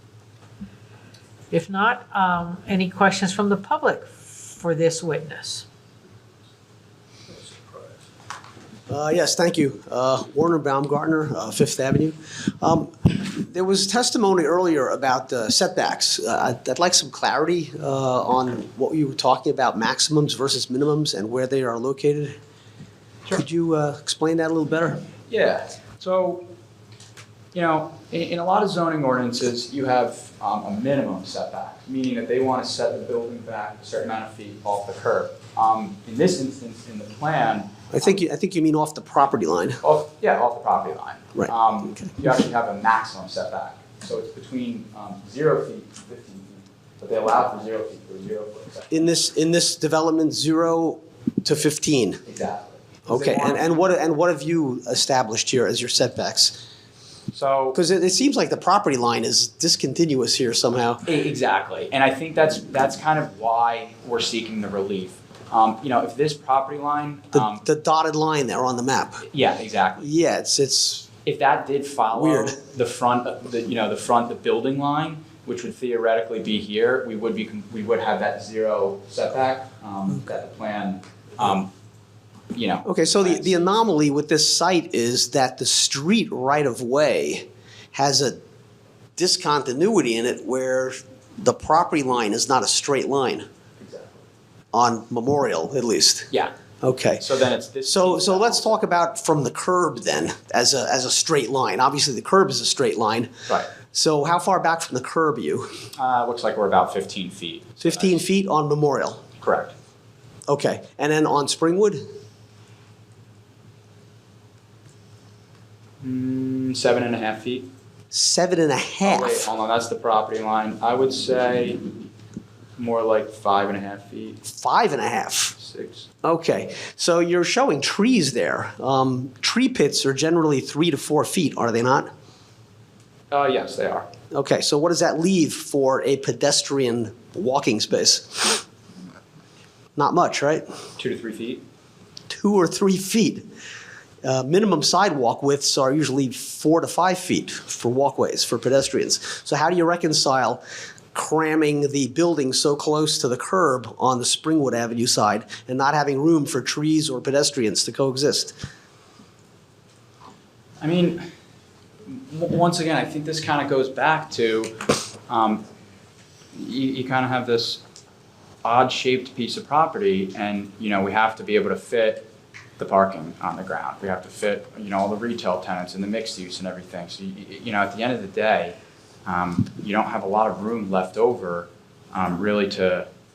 If not, um, any questions from the public for this witness? Uh, Yes, thank you. Uh, Warner Baumgartner, uh, Fifth Avenue. Um, There was testimony earlier about uh, setbacks. Uh, I'd I'd like some clarity uh, on what you were talking about, maximums versus minimums, and where they are located. Could you uh, explain that a little better? Yeah, so, you know, in, in a lot of zoning ordinances, you have um, a minimum setback, meaning that they want to set the building back a certain amount of feet off the curb. Um, in this instance, in the plan, I think, you- I think you mean off the property line. off, yeah, off the property line. Right, Um, okay. you actually have a maximum setback, so it's between, um, zero feet and fifteen feet, but they allow for zero feet for zero foot setback. In this, in this development, 0 to Exactly. 15. 'Cause they Okay, and want- and what, and what have you established here as your setbacks? So. Because it it seems like the property line is discontinuous here somehow. E- Exactly, and I think that's, that's kind of why we're seeking the relief. Um, you know, if this property line, The, um, the dotted line there on the map. yeah, exactly. Yeah, it's, it's, If that did follow Weird. the front, of the, you know, the front, the building line, which would theoretically be here, we would be, com- we would have that zero setback, Mm. um, that the plan, um, you know. okay, so the, the anomaly with this site is that the street right-of-way has a discontinuity in it where the property line is not a straight line, Exactly. on Memorial at least. Yeah, Okay. so then it's this. So, so let's talk about from the curb then, as a, as a straight line. Obviously, the curb is a straight line. Right, So how far back from the curb are you? uh, looks like we're about fifteen feet. 15 feet on Memorial? Correct. Okay, and then on Springwood? Mm, seven and a half feet. Seven and a Oh, half. Wait, hold on, that's the property line. I would say more like five and a half feet, Five and a half. six. Okay, so you're showing trees there. Um, tree pits are generally three to four feet, are they not? Oh, yes, they are. Okay, so what does that leave for a pedestrian walking space? Not much, right? Two to three feet? Two or three feet. Uh, minimum sidewalk widths are usually four to five feet for walkways for pedestrians. So how do you reconcile cramming the building so close to the curb on the Springwood Avenue side and not having room for trees or pedestrians to coexist? I mean, w- once again, I think this kind of goes back to, um, you, you kind of have this odd-shaped piece of property, and, you know, we have to be able to fit the parking on the ground. We have to fit, you know, all the retail tenants and the mixed use and everything. So, you, you know, at the end of the day, um, you don't have a lot of room left over, um, really to,